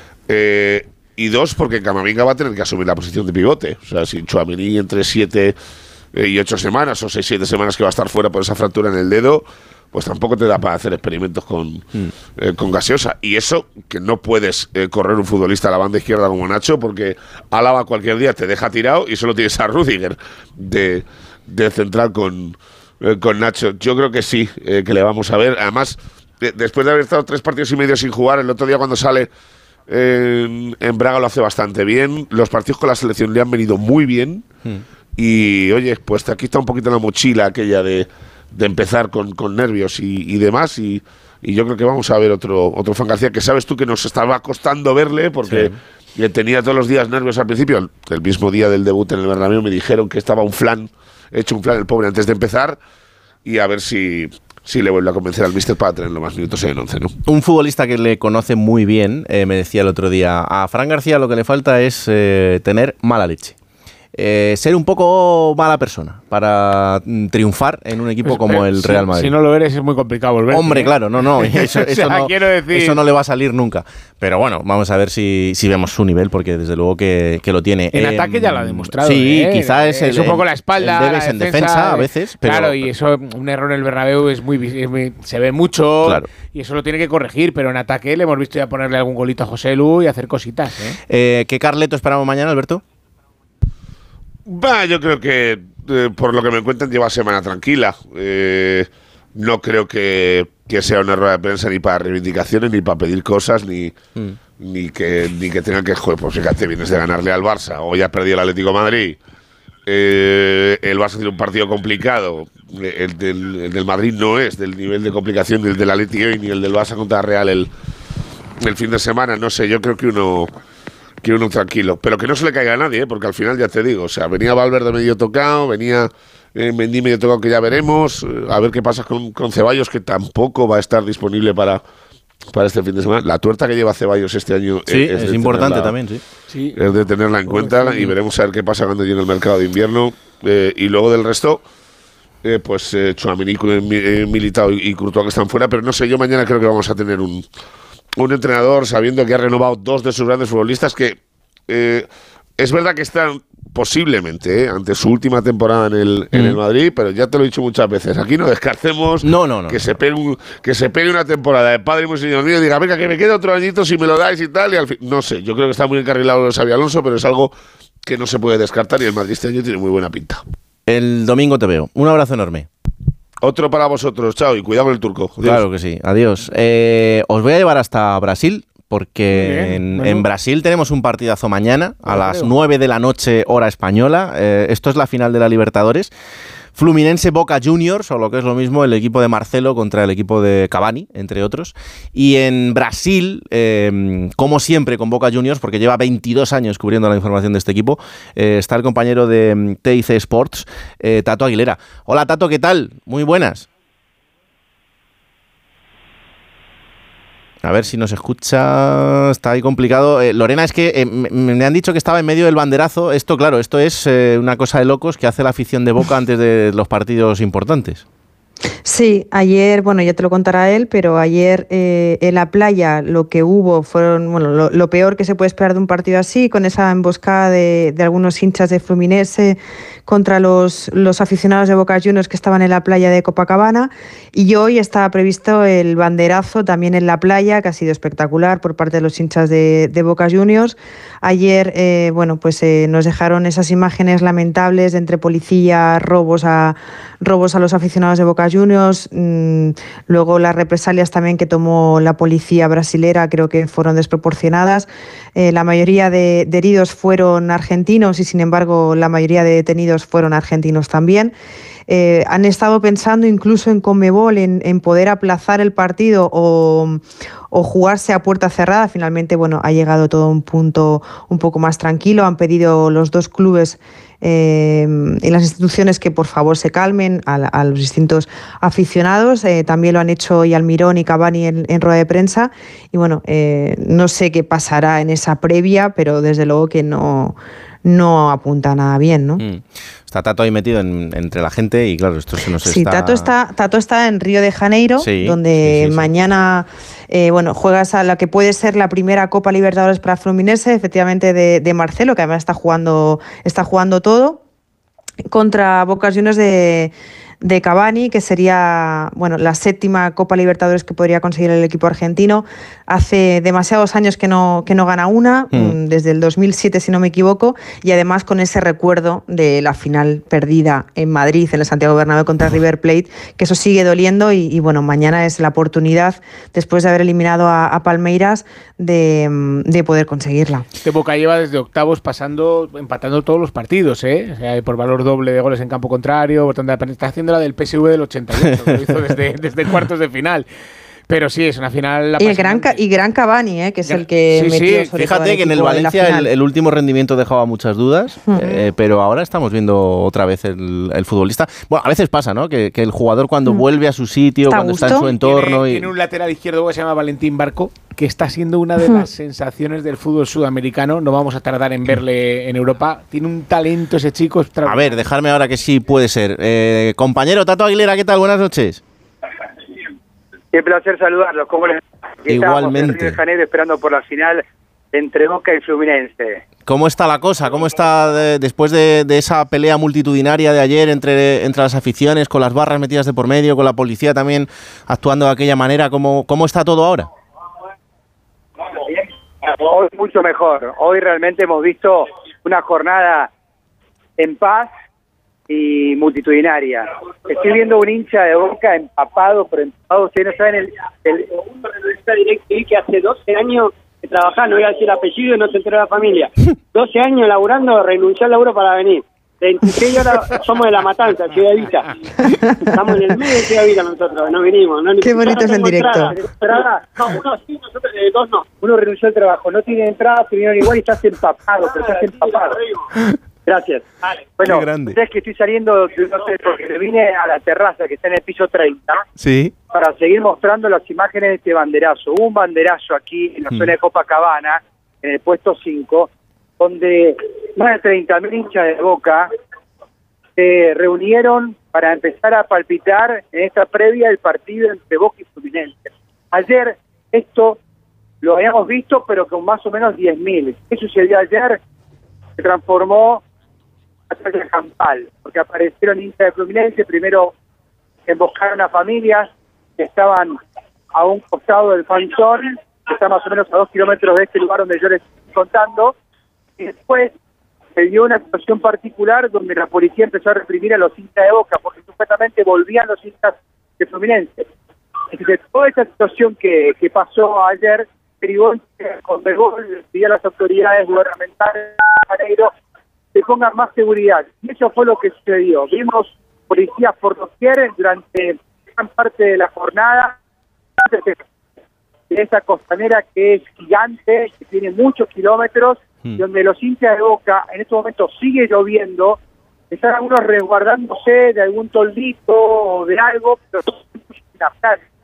Eh, y dos, porque Camavinga va a tener que asumir la posición de pivote. O sea, si Chouameni entre siete eh, y ocho semanas o seis, siete semanas que va a estar fuera por esa fractura en el dedo, pues tampoco te da para hacer experimentos con, eh, con gaseosa. Y eso, que no puedes eh, correr un futbolista a la banda izquierda como Nacho, porque Álava cualquier día te deja tirado y solo tienes a Rudiger de, de central con, eh, con Nacho. Yo creo que sí, que le vamos a ver. Además, de- después de haber estado tres partidos y medio sin jugar, el otro día cuando sale en, en Braga lo hace bastante bien. Los partidos con la selección le han venido muy bien. Y oye, pues aquí está un poquito la mochila aquella de, de empezar con, con nervios y, y demás. Y, y yo creo que vamos a ver otro, otro Fran García que sabes tú que nos estaba costando verle porque le tenía todos los días nervios al principio. El, el mismo día del debut en el Bernabéu me dijeron que estaba un flan, hecho un flan el pobre antes de empezar. Y a ver si, si le vuelve a convencer al míster para tenerlo más minutos en el 11, ¿no? Un futbolista que le conoce muy bien, eh, me decía el otro día, a Fran García lo que le falta es eh, tener mala leche. Eh, ser un poco mala persona para mm, triunfar en un equipo Pues, como el Real Madrid. Si no lo eres, es muy complicado volver. Hombre, claro, no, no, eso, O eso sea, no, quiero decir- eso no le va a salir nunca. Pero bueno, vamos a ver si, si vemos su nivel, porque desde luego que, que lo tiene. En Eh, ataque ya lo ha demostrado. Sí, ¿eh? quizá es, el, un poco la espalda. debes en defensa a veces, pero claro, y eso, un error en el Bernabéu es muy, vis- es muy- se ve mucho. Claro. Y eso lo tiene que corregir. Pero en ataque le hemos visto ya ponerle algún golito a José Lu y hacer cositas. ¿eh? eh, ¿qué Carleto esperamos mañana, Alberto? Va, yo creo que eh, por lo que me cuentan lleva semana tranquila. Eh, no creo que, que sea una rueda de prensa ni para reivindicaciones, ni para pedir cosas, ni, ni que ni que tengan que joder, pues fíjate, vienes de ganarle al Barça, o ya has perdido el Atlético de Madrid. Eh, el Barça tiene un partido complicado. El del, el del Madrid no es del nivel de complicación del del Atleti hoy, ni el del Barça contra Real el, el fin de semana. No sé, yo creo que uno que uno tranquilo. Pero que no se le caiga a nadie, ¿eh? porque al final ya te digo, o sea, venía Valverde medio tocado, venía eh, Mendy medio tocado que ya veremos, eh, a ver qué pasa con, con Ceballos, que tampoco va a estar disponible para, para este fin de semana. La tuerta que lleva Ceballos este año Sí, eh, es de importante tenerla- también, sí. Es de tenerla en cuenta y veremos a ver qué pasa cuando llegue el mercado de invierno. Eh, y luego del resto, eh, pues eh, Tchouaméni, eh, Militao y, y Courtois que están fuera, pero no sé, yo mañana creo que vamos a tener un, un entrenador sabiendo que ha renovado dos de sus grandes futbolistas que eh, es verdad que están posiblemente eh, ante su última temporada en el, en el Madrid, pero ya te lo he dicho muchas veces, aquí no descarcemos que se pegue un- que se pegue una temporada de padre y señor mío y diga, venga, que me quede otro añito si me lo dais y tal, y al fin, no sé, yo creo que está muy encarrilado lo de Xabi Alonso, pero es algo que no se puede descartar y el Madrid este año tiene muy buena pinta. El domingo te veo. Un abrazo enorme. Otro para vosotros, chao, y cuidado con el turco. Adiós. Claro que sí. Adiós. Eh, os voy a llevar hasta Brasil. Porque bien, en, bueno. en Brasil tenemos un partidazo mañana a las creo. 9 de la noche, hora española. Eh, esto es la final de la Libertadores. Fluminense Boca Juniors, o lo que es lo mismo, el equipo de Marcelo contra el equipo de Cavani, entre otros. Y en Brasil, eh, como siempre con Boca Juniors, porque lleva 22 años cubriendo la información de este equipo, eh, está el compañero de mm, TIC Sports, eh, Tato Aguilera. Hola Tato, ¿qué tal? Muy buenas. A ver si nos escucha. Está ahí complicado. Eh, Lorena, es que eh, me, han dicho que estaba en medio del banderazo. Esto, claro, esto es eh, una cosa de locos que hace la afición de Boca antes de los partidos importantes. Sí, ayer, bueno, ya te lo contará él, pero ayer eh, en la playa lo que hubo fueron, bueno, lo, peor que se puede esperar de un partido así, con esa emboscada de, de algunos hinchas de Fluminense contra los, los aficionados de Boca Juniors que estaban en la playa de Copacabana. Y hoy estaba previsto el banderazo también en la playa, que ha sido espectacular por parte de los hinchas de, de Boca Juniors. Ayer, eh, bueno, pues eh, nos dejaron esas imágenes lamentables entre policía, robos a, robos a los aficionados de Boca Juniors, mm, luego las represalias también que tomó la policía brasilera creo que fueron desproporcionadas. Eh, la mayoría de, heridos fueron argentinos y sin embargo la mayoría de detenidos fueron argentinos también. Eh, han estado pensando incluso en Conmebol, en, en poder aplazar el partido o, o jugarse a puerta cerrada. Finalmente, bueno, ha llegado todo a un punto un poco más tranquilo. Han pedido los dos clubes eh, y las instituciones que por favor se calmen a, los distintos aficionados. Eh, también lo han hecho y Almirón y Cavani en, en rueda de prensa. Y bueno, eh, no sé qué pasará en esa previa, pero desde luego que no, no apunta nada bien, ¿no? Mm. Está Tato ahí metido en- entre la gente y claro, esto se nos Sí, está... Tato está, Tato está en Río de Janeiro, Sí, donde sí, sí, sí. mañana eh, bueno, juegas a la que puede ser la primera Copa Libertadores para Fluminense, efectivamente de, de Marcelo, que además está jugando, está jugando todo, contra Boca Juniors de, de Cavani, que sería bueno, la séptima Copa Libertadores que podría conseguir el equipo argentino. Hace demasiados años que no, que no gana una, Mm. mm, desde el 2007 si no me equivoco, y además con ese recuerdo de la final perdida en Madrid, en el Santiago Bernabéu contra River Plate, que eso sigue doliendo y, y, bueno, mañana es la oportunidad, después de haber eliminado a, a Palmeiras, de, mm, de poder conseguirla. Este Boca lleva desde octavos pasando, empatando todos los partidos, ¿eh? O sea, por valor doble de goles en campo contrario, botón de apenas- la del PSV del 88, que lo hizo desde, desde cuartos de final. Pero sí, es una final Y el gran, Ca- y gran Cavani, eh, que es el que Sí, metió sí, sobre todo fíjate que en el Valencia el, el último rendimiento dejaba muchas dudas, eh, pero ahora estamos viendo otra vez el, el futbolista. Bueno, a veces pasa, ¿no? Que, que el jugador cuando vuelve a su sitio, Está cuando está en su entorno Tiene, y... tiene un lateral izquierdo que se llama Valentín Barco, que está siendo una de las sensaciones del fútbol sudamericano. No vamos a tardar en verle en Europa. Tiene un talento ese chico. A ver, dejarme ahora que sí puede ser. Eh, compañero Tato Aguilera, ¿qué tal? Buenas noches. Qué placer saludarlos. ¿Cómo les estábamos en Igualmente. Río de Janeiro esperando por la final entre Boca y Fluminense. ¿Cómo está la cosa? ¿Cómo está de- después de, de esa pelea multitudinaria de ayer entre, entre las aficiones, con las barras metidas de por medio, con la policía también actuando de aquella manera? ¿Cómo, cómo está todo ahora? Hoy mucho mejor. Hoy realmente hemos visto una jornada en paz y multitudinaria. Estoy viendo un hincha de Boca empapado, pero empapado. Ustedes no saben el... el que hace 12 años que trabajaba, no voy a decir apellido y no se enteró la familia. 12 años laburando, renunció al laburo para venir. 26 y ahora somos de La Matanza, Ciudad Evita. Estamos en el medio de Ciudad Evita nosotros, no vinimos. No, Qué bonito es en directo. entrada. Entrada. No, uno sí, nosotros eh, dos no. Uno renunció al trabajo, no tiene entrada, se vinieron igual y estás empapado, pero estás empapado. Gracias. Bueno, Qué grande. es que estoy saliendo, de- no sé, porque me vine a la terraza que está en el piso 30 Sí. para seguir mostrando las imágenes de este banderazo. Hubo un banderazo aquí en la Mm. zona de Copacabana, en el puesto 5, donde más de 30.000 hinchas de Boca se reunieron para empezar a palpitar en esta previa del partido entre Boca y Fluminense. Ayer esto lo habíamos visto, pero con más o menos 10.000. ¿Qué sucedió ayer? Se transformó batalla campal, porque aparecieron hinchas de Fluminense, primero emboscaron a familias que estaban a un costado del fanzón, que está más o menos a dos kilómetros de este lugar donde yo les estoy contando, y después se dio una situación particular donde la policía empezó a reprimir a los hinchas de Boca, porque supuestamente volvían los hinchas de Fluminense. Entonces, toda esta situación que, que pasó ayer que Conmebol pidió a las autoridades gubernamentales Que pongan más seguridad. Y eso fue lo que sucedió. Vimos policías por doquier durante gran parte de la jornada de esa costanera que es gigante, que tiene muchos kilómetros, y donde los hinchas de Boca, en estos momentos sigue lloviendo, están algunos resguardándose de algún toldito o de algo, pero la playa.